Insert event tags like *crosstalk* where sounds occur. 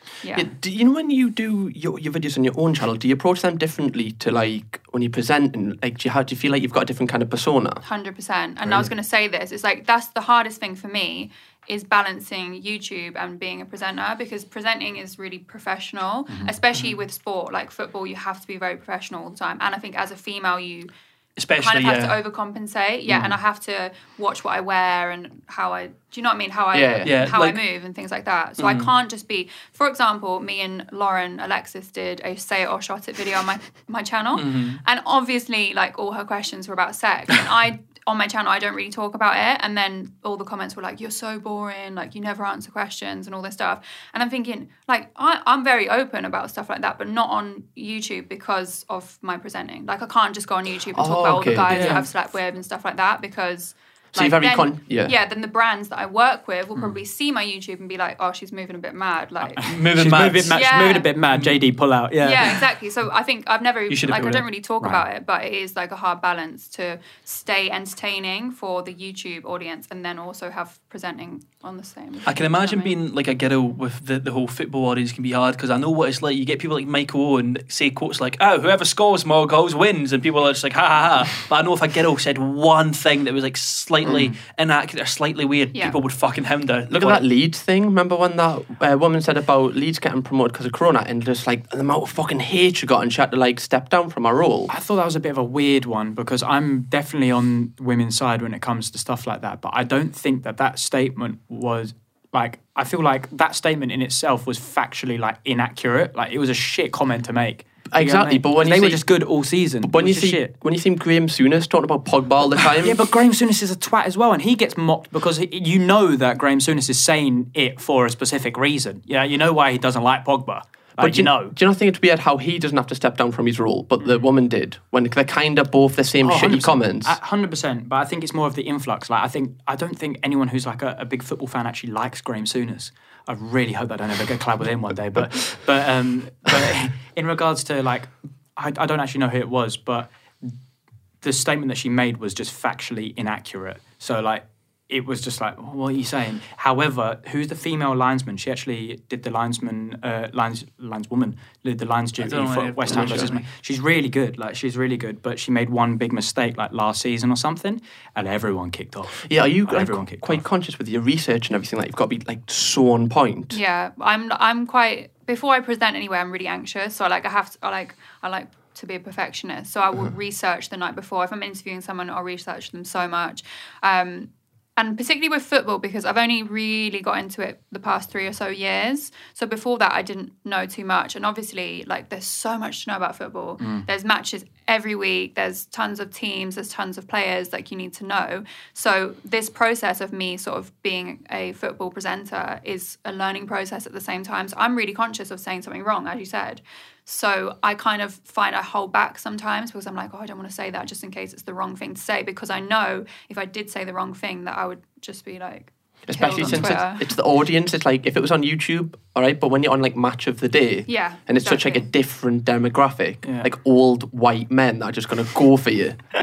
Yeah. Yeah, do you know when you do your, your videos on your own channel, do you approach them differently to like when you present and like do you, how, do you feel like you've got a different kind of persona? Hundred percent. And I was going to say this. It's like that's the hardest thing for me is balancing YouTube and being a presenter because presenting is really professional, Mm-hmm. especially with sport like football. You have to be very professional all the time. And I think as a female, you kind Especially uh, of yeah. Mm-hmm. have to overcompensate. Yeah, and I have to watch what I wear and how I. Do you know what I mean? How I Yeah, yeah, how like- I move and things like that. So Mm. I can't just be. For example, me and Lauren Alexis did a say it or shot it video on my my channel, Mm-hmm. and obviously, like all her questions were about sex, and I. On my channel, I don't really talk about it. And then all the comments were like, you're so boring, like, you never answer questions and all this stuff. And I'm thinking, like, I, I'm very open about stuff like that, but not on YouTube because of my presenting. Like, I can't just go on YouTube and talk Oh, about all the okay. guys that Yeah. I've slept with and stuff like that because. So you've like, had then, recon- yeah. then the brands that I work with Hmm. will probably see my YouTube and be like, "Oh, she's moving a bit *laughs* mad." Like, moving She's mad. moving, mad, she's Yeah. moving a bit mad. JD, pull out. Yeah. yeah, exactly. So I think I've never You should like I have don't been- really talk about it, but it is like a hard balance to stay entertaining for the YouTube audience and then also have presenting on the same. I can imagine being like a girl with the, the whole football audience can be hard because I know what it's like. You get people like Michael Owen that say quotes like, oh, whoever scores more goals wins. And people are just like, ha ha ha. But I know if a girl said one thing that was like slightly inaccurate or slightly weird, Yeah. people would fucking hound her. Mm. Look at that Leeds thing. Remember when that uh, woman said about Leeds getting promoted because of Corona and just like the amount of fucking hate she got and she had to like step down from her role. I thought that was a bit of a weird one because I'm definitely on women's side when it comes to stuff like that. But I don't think that that statement was like I feel like that statement in itself was factually like inaccurate. Like it was a shit comment to make. You know what Exactly, I mean? but when you they were see- just good all season, When you which is see shit. when you see Graham Souness talking about Pogba *laughs* all the time, Yeah, but Graham Souness is a twat as well, and he gets mocked because he, you know that Graham Souness is saying it for a specific reason. Yeah, you know why he doesn't like Pogba. Like, But do you know. Mm. Do you not think it's weird how he doesn't have to step down from his role, but the woman did when they're kind of both the same shitty comments? Oh, Hundred percent, but I think it's more of the influx. Like I think I don't think anyone who's like a, a big football fan actually likes Graham Souness. I really hope I don't ever get collab with him one day. *laughs* But but um, but *laughs* in regards to like, I, I don't actually know who it was, but the statement that she made was just factually inaccurate. So like. It was just like, what are you saying? However, who's the female linesman? She actually did the linesman, uh, lines lineswoman, did the lines duty don't know for any- West I'm Ham not versus sure. Man- She's really good. Like she's really good, but she made one big mistake like last season or something, and everyone kicked off. yeah, are you like, everyone kicked quite off. conscious with your research and everything? Like you've got to be like so on point. Yeah, I'm I'm quite before I present anywhere, I'm really anxious. So like I have to I like I like to be a perfectionist. So I will research the night before. If I'm interviewing someone, I'll research them so much. Um, and particularly with football because I've only really got into it the past 3 or so years. So before that I didn't know too much and obviously like there's so much to know about football. There's matches every week, there's tons of teams, there's tons of players like you need to know. So this process of me sort of being a football presenter is a learning process at the same time. So I'm really conscious of saying something wrong, as you said. So I kind of find I hold back sometimes because I'm like, oh, I don't want to say that just in case it's the wrong thing to say. Because I know if I did say the wrong thing, that I would just be like, Especially killed on since Twitter. it's, it's the audience. It's like if it was on YouTube, all right, but when you're on like Match of the Day, Yeah, and it's such like a exactly. different demographic, Yeah. like old white men that are just gonna go for you.